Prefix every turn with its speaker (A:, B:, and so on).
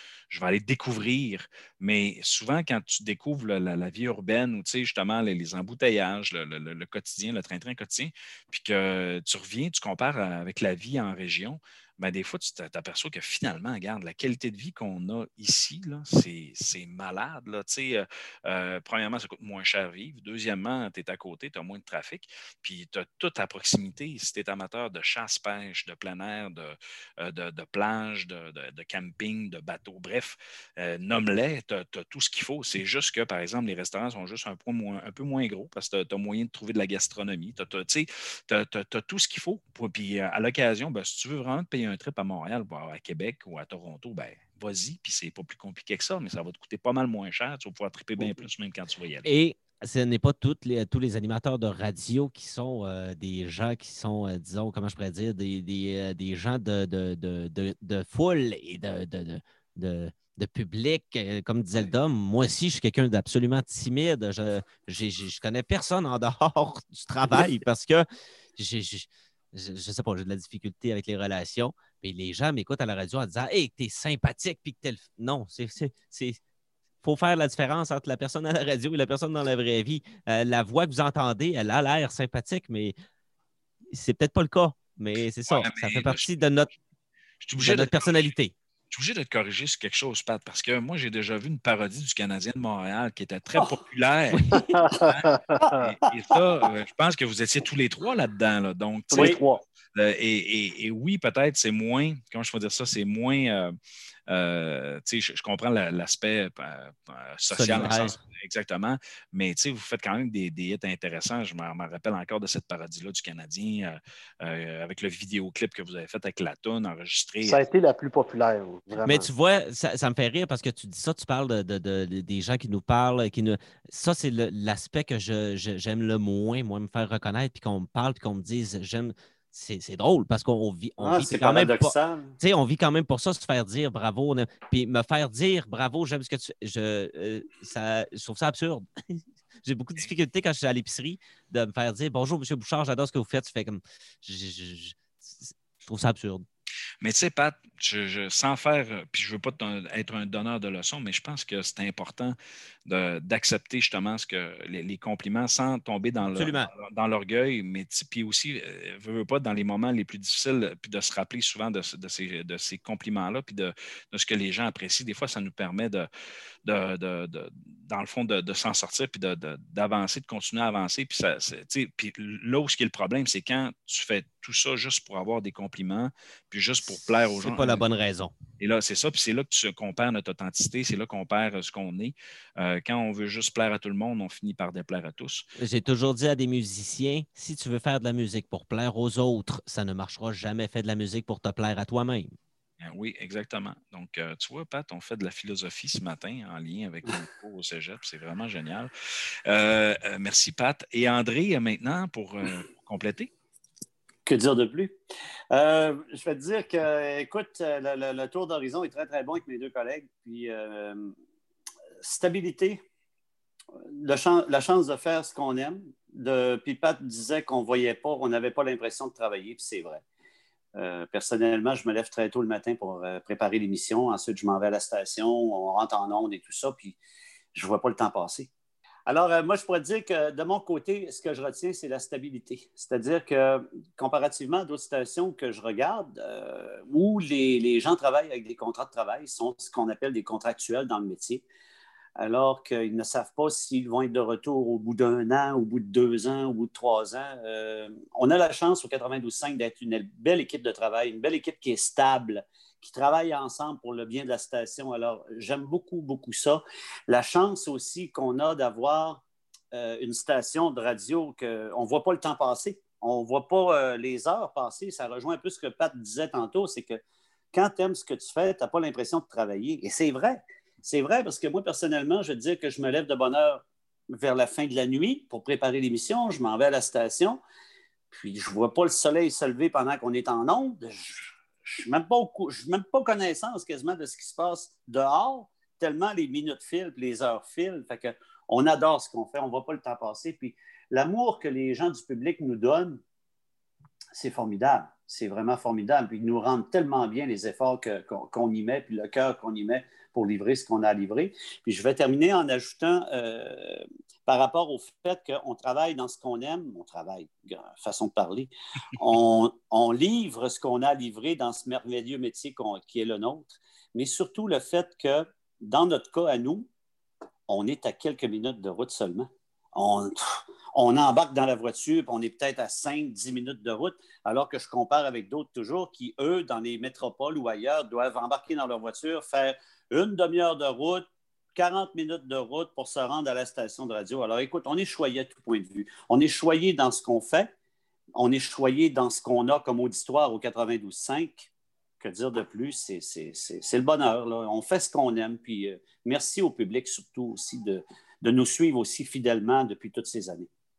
A: je vais aller découvrir. Mais souvent, quand tu découvres la, vie urbaine ou justement les, embouteillages, le, quotidien, le train-train quotidien, puis que tu reviens, tu compares avec la vie en région, ben, des fois, tu t'aperçois que finalement, regarde, la qualité de vie qu'on a ici, c'est malade. Là. Euh, euh, premièrement, ça coûte moins cher vivre. Deuxièmement, tu es à côté, tu as moins de trafic. Puis tu as tout à proximité. Si tu es amateur de chasse, pêche, de plein air, de, euh, de, plage, de, de, camping, de bateau, bref, nomme-les, tu as, tout ce qu'il faut. C'est juste que, par exemple, les restaurants sont juste un, peu moins, un peu moins gros parce que tu as, moyen de trouver de la gastronomie. Tu as, tout ce qu'il faut. Puis à l'occasion, ben, si tu veux vraiment te payer un trip à Montréal, ou à Québec ou à Toronto, ben vas-y, puis c'est pas plus compliqué que ça, mais ça va te coûter pas mal moins cher. Tu vas pouvoir triper bien plus même quand tu vas y aller.
B: Et ce n'est pas toutes les, tous les animateurs de radio qui sont euh, des gens qui sont, euh, disons, comment je pourrais dire, des, des, euh, des gens de, de, de, de, foule et de, de, public. Comme disait le Dom, moi aussi, je suis quelqu'un d'absolument timide. Je ne connais personne en dehors du travail parce que j'ai je, ne sais pas, j'ai de la difficulté avec les relations. Mais les gens m'écoutent à la radio en disant Hey, t'es sympathique, puis que t'es Non, c'est. faut faire la différence entre la personne à la radio et la personne dans la vraie vie. Euh, la voix que vous entendez, elle a l'air sympathique, mais c'est peut-être pas le cas. Mais c'est ça. ça fait partie de notre, de notre personnalité
A: je suis obligé de te corriger sur quelque chose, Pat, parce que moi, j'ai déjà vu une parodie du Canadien de Montréal qui était très oh! populaire. et, ça, euh, je pense que vous étiez tous les trois là-dedans. Là. Donc, tous les trois. Euh, et, oui, peut-être c'est moins, comment je peux dire ça, c'est moins. Euh, je, je, comprends l'aspect social exactement. Mais vous faites quand même des, hits intéressants. Je me rappelle encore de cette parodie-là du Canadien euh, euh, avec le vidéoclip que vous avez fait avec la tonne enregistré.
C: Ça a été la plus populaire. Vraiment.
B: Mais tu vois, ça, me fait rire parce que tu dis ça, tu parles de, des gens qui nous parlent. Qui nous... Ça, c'est l'aspect que j'aime le moins, moi, me faire reconnaître, puis qu'on me parle, puis qu'on me dise j'aime c'est drôle parce qu'on vit, on ah, vit quand même on vit quand même pour ça, se faire dire bravo. Puis me faire dire bravo, j'aime ce que tu je, euh, ça, je trouve ça absurde. J'ai beaucoup de difficultés quand je suis à l'épicerie de me faire dire bonjour, monsieur Bouchard, j'adore ce que vous faites. Tu fais comme je trouve ça absurde.
A: Mais tu sais, Pat, je, sans faire, euh, puis je ne veux pas être un donneur de leçons, mais je pense que c'est important d'accepter justement ce que les, compliments sans tomber dans l'orgueil, mais puis aussi, ne euh, veux pas dans les moments les plus difficiles, puis de se rappeler souvent de, ces, de ces compliments-là, puis de, ce que les gens apprécient. Des fois, ça nous permet de, dans le fond, de, s'en sortir, puis d'avancer, de, continuer à avancer. Puis, ça, puis là où ce qui est le problème, c'est quand tu fais tout ça juste pour avoir des compliments, puis juste pour plaire aux gens.
B: Pas la bonne raison.
A: Et là, c'est ça, puis c'est là que tu, perd notre authenticité, c'est là qu'on perd euh, ce qu'on est. Euh, quand on veut juste plaire à tout le monde, on finit par déplaire à tous.
B: J'ai toujours dit à des musiciens, si tu veux faire de la musique pour plaire aux autres, ça ne marchera jamais. Fais de la musique pour te plaire à toi-même.
A: Ah Oui, exactement. Donc, euh, tu vois, Pat, on fait de la philosophie ce matin en lien avec nos cours au cégep. C'est vraiment génial. Euh, merci, Pat. Et André, maintenant, pour, pour compléter.
D: Que dire de plus? Euh, je vais te dire que, écoute, le, tour d'horizon est très, très bon avec mes deux collègues. Puis, euh, stabilité, la chance de faire ce qu'on aime. De, puis Pat disait qu'on ne voyait pas, on n'avait pas l'impression de travailler, puis c'est vrai. Euh, personnellement, je me lève très tôt le matin pour préparer l'émission. Ensuite, je m'en vais à la station, on rentre en onde et tout ça, puis je ne vois pas le temps passer. Alors, euh, moi, je pourrais dire que de mon côté, ce que je retiens, c'est la stabilité. C'est-à-dire que comparativement à d'autres stations que je regarde, euh, où les, les gens travaillent avec des contrats de travail, sont ce qu'on appelle des contractuels dans le métier, alors qu'ils ne savent pas s'ils vont être de retour au bout d'un an, au bout de deux ans, au bout de trois ans. Euh, on a la chance au 92.5 d'être une belle équipe de travail, une belle équipe qui est stable, qui travaille ensemble pour le bien de la station. Alors, j'aime beaucoup, beaucoup ça. La chance aussi qu'on a d'avoir euh, une station de radio qu'on ne voit pas le temps passer. On ne voit pas euh, les heures passer. Ça rejoint un peu ce que Pat disait tantôt, c'est que quand tu aimes ce que tu fais, tu n'as pas l'impression de travailler. Et c'est vrai. C'est vrai parce que moi, personnellement, je veux dire que je me lève de bonne heure vers la fin de la nuit pour préparer l'émission. Je m'en vais à la station. Puis je ne vois pas le soleil se lever pendant qu'on est en onde. Je n'ai même, pas j'ai même pas connaissance quasiment de ce qui se passe dehors, tellement les minutes filent, les heures filent. Fait que on adore ce qu'on fait, on voit pas le temps passer. Puis l'amour que les gens du public nous donnent, c'est formidable. C'est vraiment formidable. Puis ils nous rendent tellement bien les efforts qu'on y met, puis le cœur qu'on y met pour livrer ce qu'on a à livrer. Puis je vais terminer en ajoutant, euh, par rapport au fait qu'on travaille dans ce qu'on aime, on travaille, façon de parler, on, on livre ce qu'on a à livrer dans ce merveilleux métier qui est le nôtre, mais surtout le fait que, dans notre cas à nous, on est à quelques minutes de route seulement. On, on embarque dans la voiture, on est peut-être à 5-10 minutes de route, alors que je compare avec d'autres toujours qui, eux, dans les métropoles ou ailleurs, doivent embarquer dans leur voiture, faire une demi-heure de route, 40 minutes de route pour se rendre à la station de radio. Alors écoute, on est choyé à tout point de vue. On est choyé dans ce qu'on fait, on est choyé dans ce qu'on a comme auditoire au 92.5. Que dire de plus? C'est- le bonheur. On fait ce qu'on aime. Puis euh, merci au public surtout aussi de, de nous suivre aussi fidèlement depuis toutes ces années.